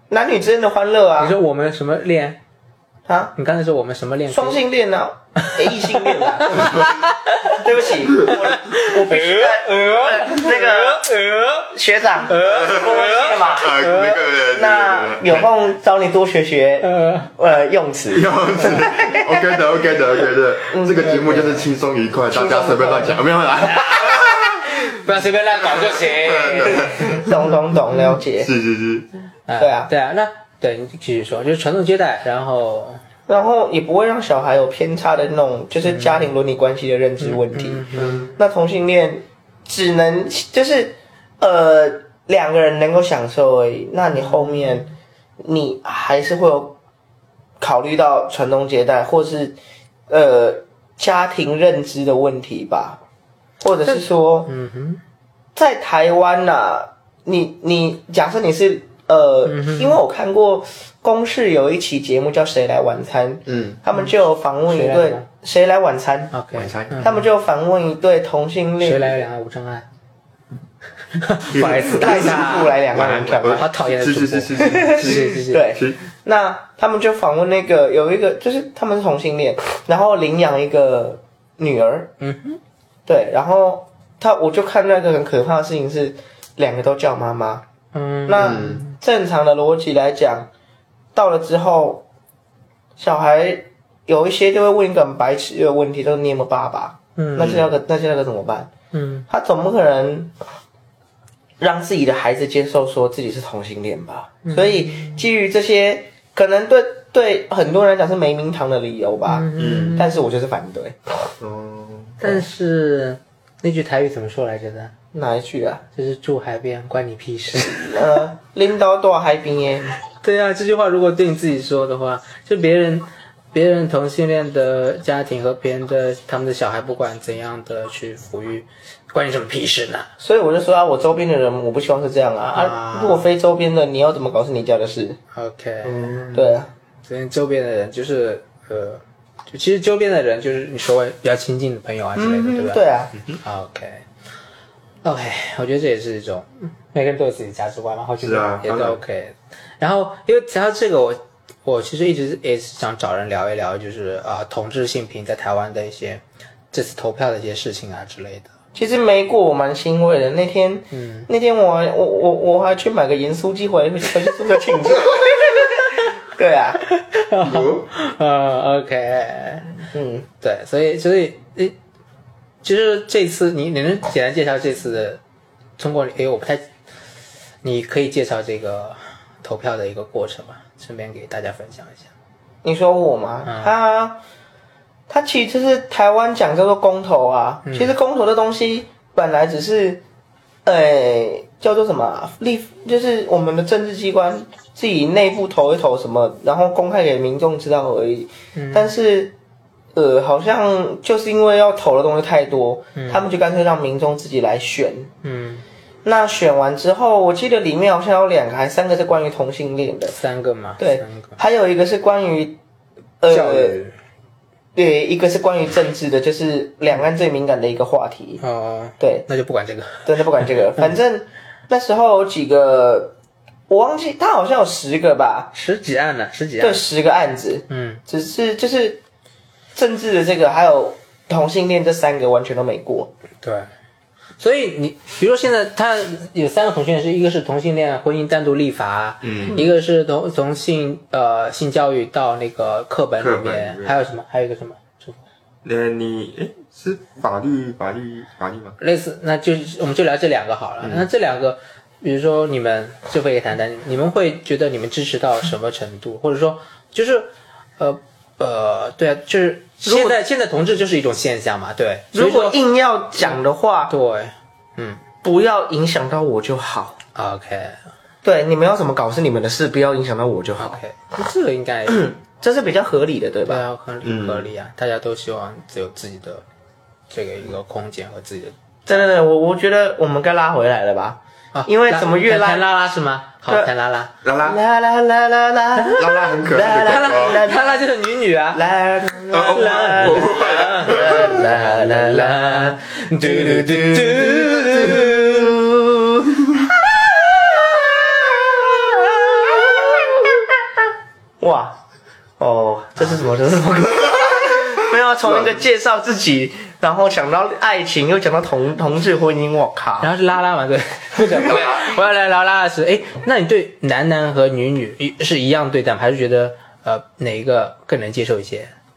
男女之间的欢乐你啊说我们什么恋？啊，你刚才说我们什么恋？双性恋啊，诶异性恋啊，对不起，我我必须呃那个呃学长，我忘记了嘛。呃，那个那有空找你多学学呃，呃用词，这样子，OK 的，OK 的，OK 的，这个节目就是轻松愉快，大家随便乱讲，没有啦，不要随便乱搞就行。懂懂懂，了解。是是是，对对啊对啊，那对你继续说，就是传宗接代，然后然后也不会让小孩有偏差的那种，就是家庭伦理关系的认知问题。嗯那同性恋只能就是呃两个人能够享受而已，那你后面你还是会有考虑到传宗接代或是呃家庭认知的问题吧，或者是说，嗯哼，在台湾呐、你你假设你是呃，嗯因为我看过公视有一期节目叫《谁来晚餐》，嗯，他们就有访问一谁来对晚谁来晚餐， OK，晚餐嗯他们就有访问一对同性谁恋，来两岸无障 碍？不好意思，太一下辛苦来两个晚安人干嘛？好讨厌的是主播是是是是 谢谢谢谢。，对，是，那他们就访问那个有一个，就是他们是同性恋，然后领养一个女儿，嗯哼，对，然后他我就看那个很可怕的事情是，两个都叫妈妈，嗯，那嗯正常的逻辑来讲，到了之后，小孩有一些就会问一个很白痴的问题，就是你有没有爸爸？嗯那现在可那现在可怎么办？嗯他总不可能让自己的孩子接受说自己是同性恋吧？所以基于这些，可能对对很多人来讲是没名堂的理由吧。嗯但是我就是反对。哦，但是那句台语怎么说来着的？哪一句啊？就是住海边关你屁事。 呃，拎刀剁海边耶。对啊，这句话如果对你自己说的话，就别人。别人同性恋的家庭和别人的他们的小孩，不管怎样的去抚育，关你什么屁事呢？所以我就说啊，我周边的人我不希望是这样啊啊！如果非周边的，你要怎么搞是你家的事， OK，对啊，所以周边的人就是呃，就其实周边的人就是你所谓比较亲近的朋友啊之类的，对吧？对啊， OK。OK，我觉得这也是一种每个人都有自己的价值观嘛，然后觉是啊得也当都然 OK。然后因为提到这个，我我其实一直也是想找人聊一聊，就是啊、同志性平在台湾的一些这次投票的一些事情啊之类的。 其实没过我蛮欣慰的。那天，嗯那天我还我我我还去买个盐酥鸡回回去做个 庆祝。对啊，有啊呃，OK，嗯，对，所以所以诶，其实这次你你能简单介绍这次的通过？诶，我不太，你可以介绍这个投票的一个过程吗？顺便给大家分享一下。你说我吗？他他其实是台湾讲叫做公投啊。其实公投的东西本来只是，呃，叫做什么啊立，就是我们的政治机关自己内部投一投什么，然后公开给民众知道而已。但是。呃，好像就是因为要投的东西太多，他们就干脆让民众自己来选。嗯，那选完之后，我记得里面好像有两个还三个是关于同性恋的，三个嘛，对三个，还有一个是关于，呃，教人对，一个是关于政治的，就是两岸最敏感的一个话题。哦，对，那就不管这个。真的不管这个，反正那时候有几个，我忘记他好像有十个吧，十几案呢，十几对，案。十个案子，嗯只是就是政治的这个，还有同性恋这三个完全都没过。，对。所以你，比如说现在他有三个同性恋，是一个是同性恋婚姻单独立法，嗯，一个是同同性呃性教育到那个课本里课本面里，面还有什么？还有一个什么？呃，你诶是法律法律法律吗？类似，那就是我们就聊这两个好了。嗯那这两个，比如说你们就可以谈谈，你们会觉得你们支持到什么程度，或者说就是，呃呃，对啊，就是现在现在同志就是一种现象嘛，对。所如以果说硬要讲的话，对不要影响到我就好。 ，OK 对，你们要怎么搞是你们的事，不要影响到我就好。 OK，这个应该这是比较合理的，对吧？对啊，很很合理啊，大家都希望只有自己的这个一个空间和自己的真的真的，我我觉得我们该拉回来了吧？啊，因为怎么越拉拉谈拉拉是吗？好，对谈拉拉，拉拉啦啦啦啦啦啦拉拉很可爱的拉谈拉拉狗狗。拉拉拉就是女女啊，啦哦啦我不会了啦啦啦，嘟嘟嘟嘟嘟，哇哦，这是什么？这是什么歌？ 没有啊，从一个介绍自己，然后讲到爱情，又讲到同同志婚姻，我靠！然后是拉拉嘛，对，啊 我要来聊拉拉是，哎，那你对男男和女女一是一样对待吗？还是觉得呃哪一个更能接受一些？